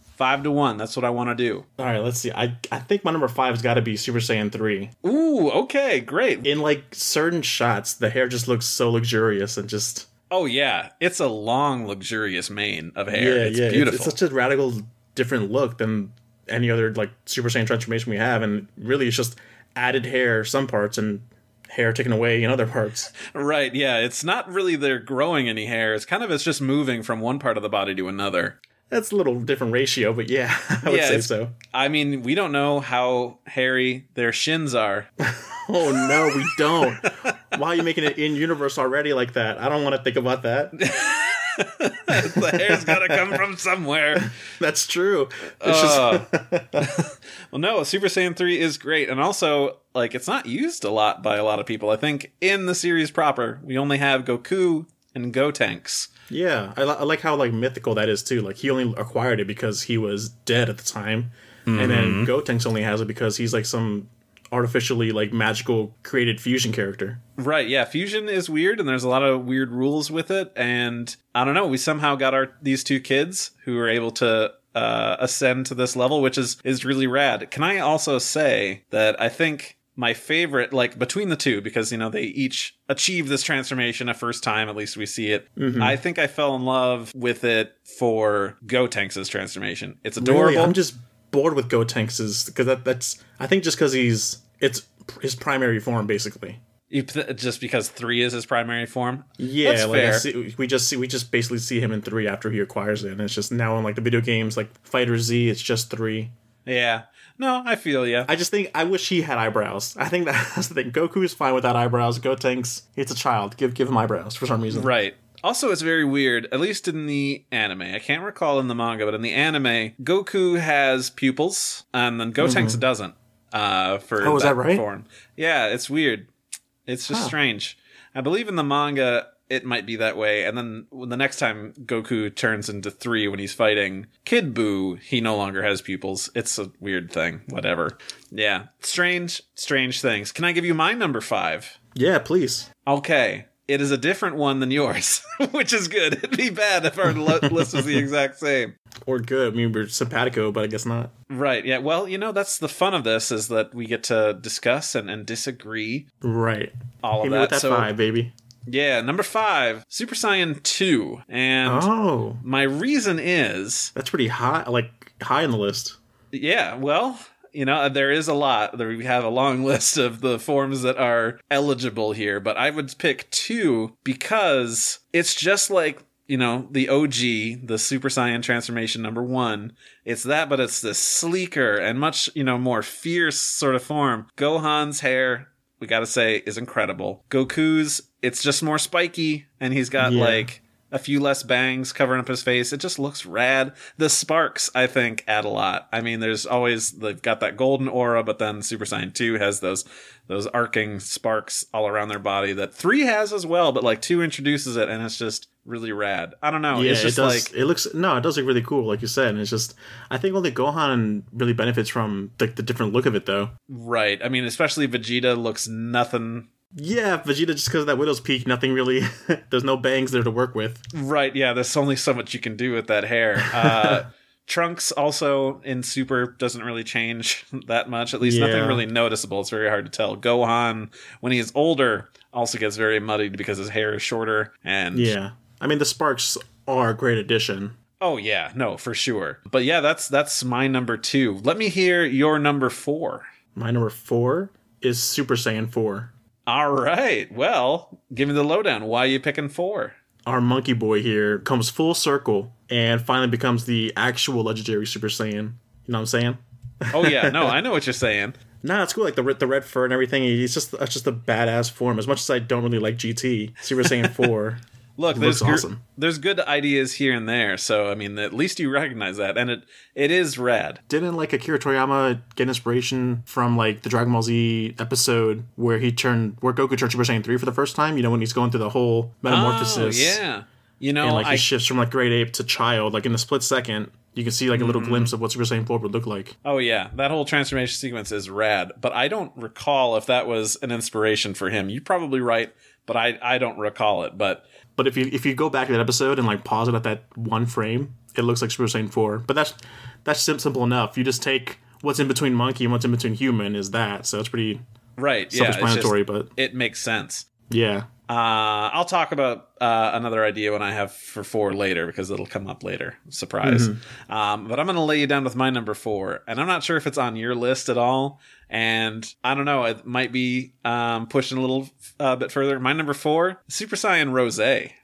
five to one. That's what I want to do. All right, let's see. I I think my number five's got to be Super Saiyan three. Ooh, okay, great. in like certain shots the hair just looks so luxurious and just Oh, yeah. It's a long, luxurious mane of hair. it's it's- beautiful. It's, such a radical different look than any other like super saiyan transformation we have and really it's just added hair some parts and hair taken away in other parts Right, yeah. It's not really they're growing any hair. It's kind of it's just moving from one part of the body to another. that's a little different ratio but yeah i would Yeah, say it's- so I mean, we don't know how hairy their shins are. oh no we don't why are you making it in universe already like that i don't want to think about that the hair's got to come from somewhere. that's true it's just Uh, well, no, Super Saiyan 3 is great. And also, like, it's not used a lot by a lot of people. I think in the series proper, we only have Goku and Gotenks. Yeah, I, li- I like how like mythical that is too. Like he only acquired it because he was dead at the time, and Mm-hmm. then Gotenks only has it because he's like some artificially like magical created fusion character. Right, yeah, fusion is weird and there's a lot of weird rules with it and I don't know, we somehow got our these two kids who were able to uh ascend to this level which is is really rad. Can I also say that I think my favorite like between the two because you know they each achieve this transformation a first time at least we see it. Mm-hmm. I think I fell in love with it for Gotenks' transformation. It's adorable. Really, I'm just bored with Gotenks because that that's I think just because he's it's pr- his primary form basically. You p- just because 3 is his primary form. Yeah, That's like I fair. see, we just see we just basically see him in three after he acquires it, and it's just now in like the video games like Fighter Z, it's just three. Yeah. No, I feel you. I just think I wish he had eyebrows. I think that's the thing. Goku's fine without eyebrows. Gotenks, it's a child. Give give him eyebrows for some reason. Right. Also, it's very weird, at least in the anime. I can't recall in the manga, but in the anime, Goku has pupils, and then Gotenks doesn't. Uh, for Mm-hmm. Oh, is that right? Form. Yeah, it's weird. It's just strange. I believe in the manga, it might be that way. And then when the next time Goku turns into three when he's fighting Kid Buu, he no longer has pupils. It's a weird thing. Whatever. Yeah. Strange, strange things. Can I give you my number five? Yeah, please. Okay. It is a different one than yours, which is good. It'd be bad if our lo- list was the exact same. Or good. I mean, we're simpatico, but I guess not. Right. Yeah. Well, you know, that's the fun of this is that we get to discuss and, and disagree Right. all Hit of me that. with that so, five, baby. yeah, number five, Super Saiyan 2. And Oh, my reason is that's pretty high. Like high on the list. Yeah, well, you know, there is a lot. There, we have a long list of the forms that are eligible here, but I would pick two because it's just like, you know, the OG, the Super Saiyan transformation number one. It's that, but it's this sleeker and much, you know, more fierce sort of form. Gohan's hair, we gotta say, is incredible. Goku's, it's just more spiky, and he's got Yeah. like a few less bangs covering up his face. It just looks rad. The sparks, I think, add a lot. I mean, there's always they've got that golden aura, but then Super Saiyan 2 has those those arcing sparks all around their body that 3 has as well, but like 2 introduces it and it's just really rad. I don't know. Yeah, Oh, it's just it does. like it looks no, it does look really cool, like you said. And it's just, I think only Gohan really benefits from like the different look of it, though. right. I mean, especially Vegeta looks nothing Yeah, Vegeta just because of that widow's peak, nothing really. there's no bangs there to work with. Right, yeah, there's only so much you can do with that hair. Uh, Trunks also in Super doesn't really change that much, at least nothing Yeah. really noticeable. It's very hard to tell. Gohan, when he is older, also gets very muddied because his hair is shorter. And Yeah, I mean the sparks are a great addition. oh, yeah, no, for sure. But yeah, that's that's my number two. Let me hear your number four. My number four is Super Saiyan four. All right, well, give me the lowdown. Why are you picking four? Our monkey boy here comes full circle and finally becomes the actual legendary Super Saiyan. You know what I'm saying? Oh, yeah, no, I know what you're saying. Nah, it's cool. Like the red- the red fur and everything. He's just that's just a badass form. As much as I don't really like GT, Super Saiyan four. Look, there's looks gr- awesome. there's good ideas here and there. So I mean, at least you recognize that, and it it is rad. Didn't like Akira Toriyama get inspiration from like the Dragon Ball Z episode where he turned where Goku turned Super Saiyan three for the first time? You know when he's going through the whole metamorphosis. Oh, yeah, you know, And like Oh, I, he shifts from like grade ape to child, like in a split second, you can see like a little Mm-hmm. glimpse of what Super Saiyan four would look like. oh yeah, that whole transformation sequence is rad. But I don't recall if that was an inspiration for him. You're probably right, but I I don't recall it. But But if you if you go back to that episode and like pause it at that one frame, it looks like Super Saiyan four. But that's that's sim- simple enough. You just take what's in between monkey and what's in between human is that. So it's pretty right, yeah, it's just- self-explanatory, but it makes sense. yeah. Uh, I'll talk about uh, another idea when I have for four later because it'll come up later. Surprise. Um, but I'm going to lay you down with my number four, and I'm not sure if it's on your list at all. And I don't know, it might be um, pushing a little uh, bit further. My number four, Super Saiyan Rose.